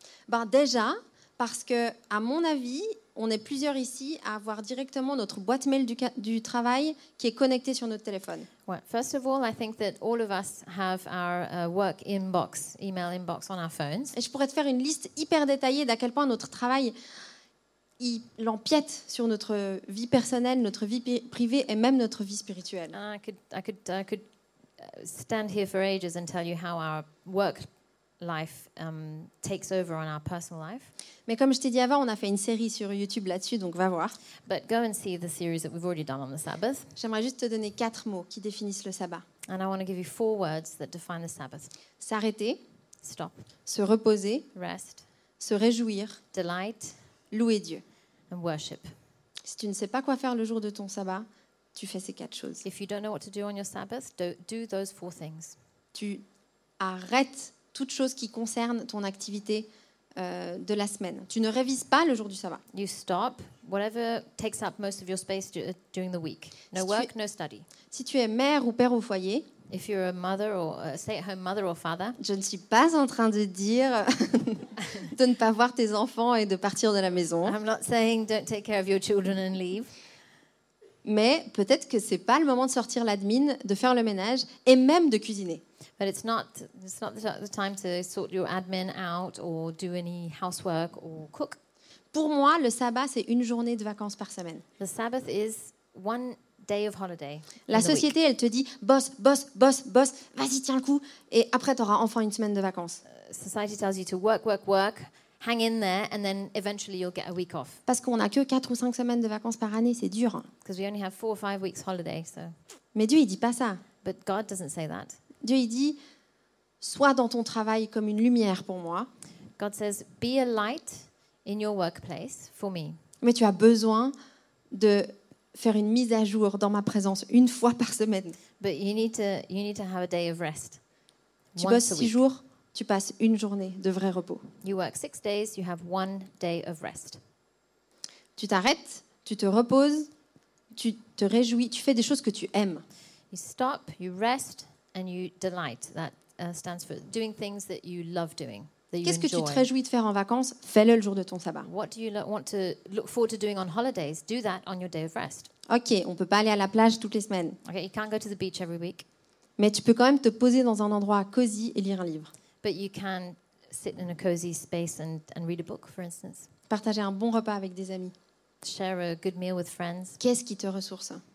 Ben déjà, parce que, à mon avis, on est plusieurs ici à avoir directement notre boîte mail du, ca- du travail qui est connectée sur notre téléphone. Well, first of all, I think that all of us have our uh, work inbox, email inbox on our phones. Et je pourrais te faire une liste hyper détaillée d'à quel point notre travail il empiète sur notre vie personnelle, notre vie pi- privée et même notre vie spirituelle. I could, I could, I could uh, stand here for ages and tell you how our work life um, takes over on our personal life. Mais comme je t'ai dit avant, on a fait une série sur YouTube là-dessus, donc va voir. But go and see the series that we've already done on the Sabbath. J'aimerais juste te donner quatre mots qui définissent le sabbat. And I want to give you four words that define the Sabbath S'arrêter, stop, se reposer, rest, se réjouir, delight, louer Dieu. and worship. Si tu ne sais pas quoi faire le jour de ton sabbat, tu fais ces quatre choses. If you don't know what to do on your Sabbath, do, do those four things. Tu arrêtes toute chose qui concerne ton activité euh, de la semaine. Tu ne révises pas le jour du sabbat. You stop whatever takes up most of your space du- during the week. No Si tu- work, no study. Si tu es mère ou père au foyer, If you're a mother or a stay-at-home mother or father, je ne suis pas en train de dire de ne pas voir tes enfants et de partir de la maison, I'm not saying don't take care of your children and leave. mais peut-être que c'est pas le moment de sortir l'admin, de faire le ménage et même de cuisiner. But it's not it's not the the time to sort your admin out or do any housework or cook. Pour moi, le sabbat, c'est une journée de vacances par semaine. The Sabbath is one day of holiday. in La the week. société, elle te dit bosse, bosse, bosse, bosse, vas-y, tiens le coup, et après, tu auras enfin une semaine de vacances. Society tells you to work, work, work, hang in there, and then eventually you'll get a week off Parce qu'on n'a que 4 ou 5 semaines de vacances par année, c'est dur. hein. because we only have four or five weeks holiday. So, Mais Dieu, il dit pas ça. but God doesn't say that. Dieu, il dit sois dans ton travail comme une lumière pour moi, God says, "Be a light in your workplace for me." mais tu as besoin de faire une mise à jour dans ma présence une fois par semaine. But you need to you need to have a day of rest. Tu Once bosses a 6 week. jours, tu passes une journée de vrai repos. You work six days. You have one day of rest. Tu t'arrêtes, tu te reposes, tu te réjouis, tu fais des choses que tu aimes. You stop, you rest, and you delight. That uh, stands for doing things that you love doing, that you Qu'est-ce que tu enjoy. te réjouis de faire en vacances Fais-le le jour de ton sabbat. What do you lo- want to look forward to doing on holidays? Do that on your day of rest. Ok, on peut pas aller à la plage toutes les semaines, Okay, you can't go to the beach every week, mais tu peux quand même te poser dans un endroit cosy et lire un livre. but you can sit in a cozy space and, and read a book, for instance. Partager un bon repas avec des amis. Share a good meal with friends. Qu'est-ce qui te ressource